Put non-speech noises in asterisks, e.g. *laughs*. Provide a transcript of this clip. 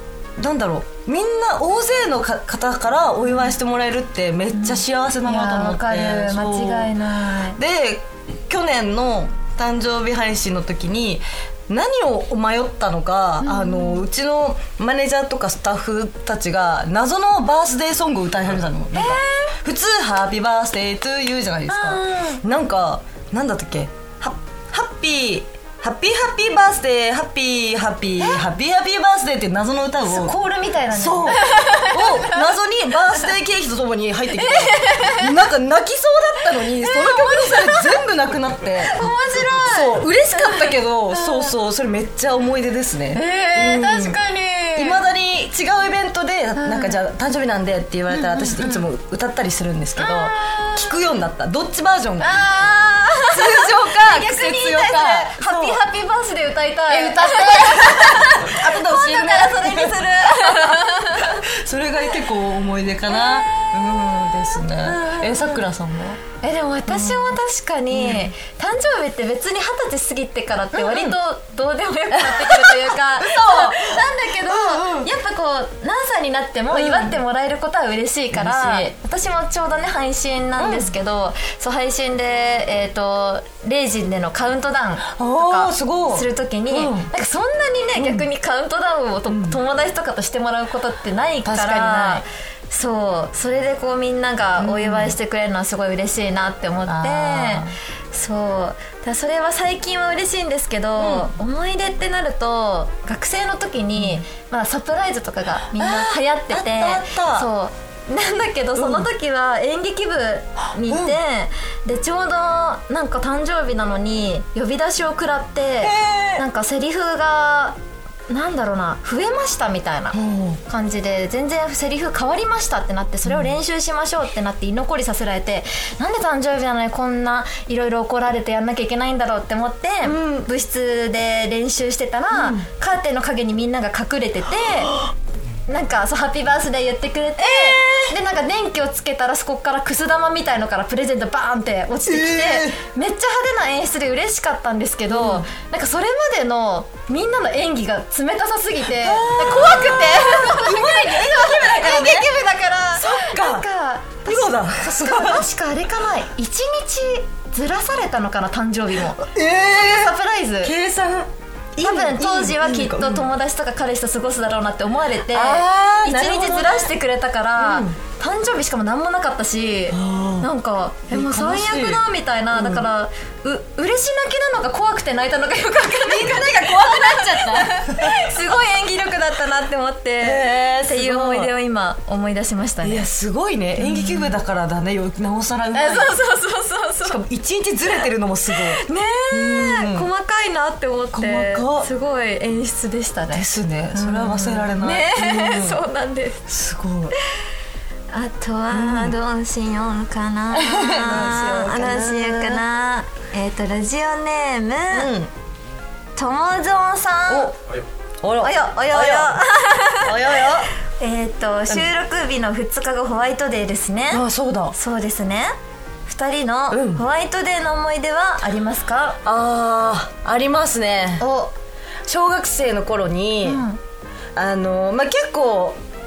なんだろうみんな大勢のか方からお祝いしてもらえるってめっちゃ幸せないやなーと思わって、かるそう間違いないで去年の誕生日配信の時に何を迷ったのか、あのうちのマネージャーとかスタッフたちが謎のバースデーソングを歌い始めたの、なんか普通「ハッピーバースデートゥーユー」じゃないですか、なんかなんだったっけハハッピーハッピーハッピーバースデーハッピーハッピーハッピーハッピーバースデーっていう謎の歌をコールみたいなねそうを謎にバースデーケーキとともに入ってきてなんか泣きそうだったのにその曲のせいで全部なくなって面白いそう嬉しかったけどそうそうそれめっちゃ思い出ですねえうんー、確かにいまだに違うイベントでなんかじゃあ誕生日なんでって言われたら私いつも歌ったりするんですけど聞くようになったどっちバージョンがあ通常かー苦逆に言節い用たいかそれハッピーッハッピーバースデー歌いたい歌ってあとで教え今度からそるねれにするそれが結構思い出かな、うんですねえさくらさんもえでも私も確かに、誕生日って別に二十歳過ぎてからって割とどうでもよくなってくるというか、 *laughs* そうなんだけど、やっぱこう何歳になっても祝ってもらえることは嬉しいから、嬉しい私もちょうどね配信なんですけど、そう配信でえっ、と0時でのカウントダウンとあかーすごいするときに、うんなんかそんなにね、逆にカウントダウンをと、友達とかとしてもらうことってないから。確かにないそうそれでこうみんながお祝いしてくれるのはすごい嬉しいなって思って、うんあそうだからそれは最近は嬉しいんですけど、思い出ってなると学生の時に、まあ、サプライズとかがみんな流行っててあったあったそうなんだけどその時は演劇部にいて、でちょうどなんか誕生日なのに呼び出しを食らってへーなんかセリフがなんだろうな増えましたみたいなうん感じで全然セリフ変わりましたってなってそれを練習しましょうってなって居残りさせられてなんで誕生日なのにこんないろいろ怒られてやんなきゃいけないんだろうって思って、うん部室で練習してたら、カーテンの陰にみんなが隠れてて。なんかそうハッピーバースデー言ってくれて、でなんか電気をつけたらそこからくす玉みたいのからプレゼントバーンって落ちてきて、めっちゃ派手な演出で嬉しかったんですけど、なんかそれまでのみんなの演技が冷たさすぎて怖 *laughs* くて今演劇部だからそっかなんか囲碁だ確か確かあれかな1日ずらされたのかな誕生日もえサプライズ *laughs* え計算多分当時はきっとうん友達とか彼氏と過ごすだろうなって思われてあー一なるほどね日ずらしてくれたから、うん誕生日しかも何もなかったしあーなんかええもう最悲し悪いだみたいな、だからう嬉し泣きなのか怖くて泣いたのかよく分かんないからなんか怖くなっちゃった *laughs* すごい演技力だったなって思って、へーっていうす思ごいい出を今思い出しましたいねやすごいね演劇部だからだねよなおさらうまえいそうそうそうそうしそかも一日ずれてるのもすごいうねえ細かいなって思って細かっすごい演出でしたでねすねそれは忘れられないねえ、うんそうなんですすごいあとはどうしようか *laughs* な、どどううししよよううかかななえっ、とラジオネーム、うんともぞんさんおよおよおよおよおよえっと収録日の2日後ホワイトデーですねよあそうだそうですね2人のうんホワイトデーの思い出はありますか、 *laughs* あーありますねお小学生の頃に、んあのまあ結構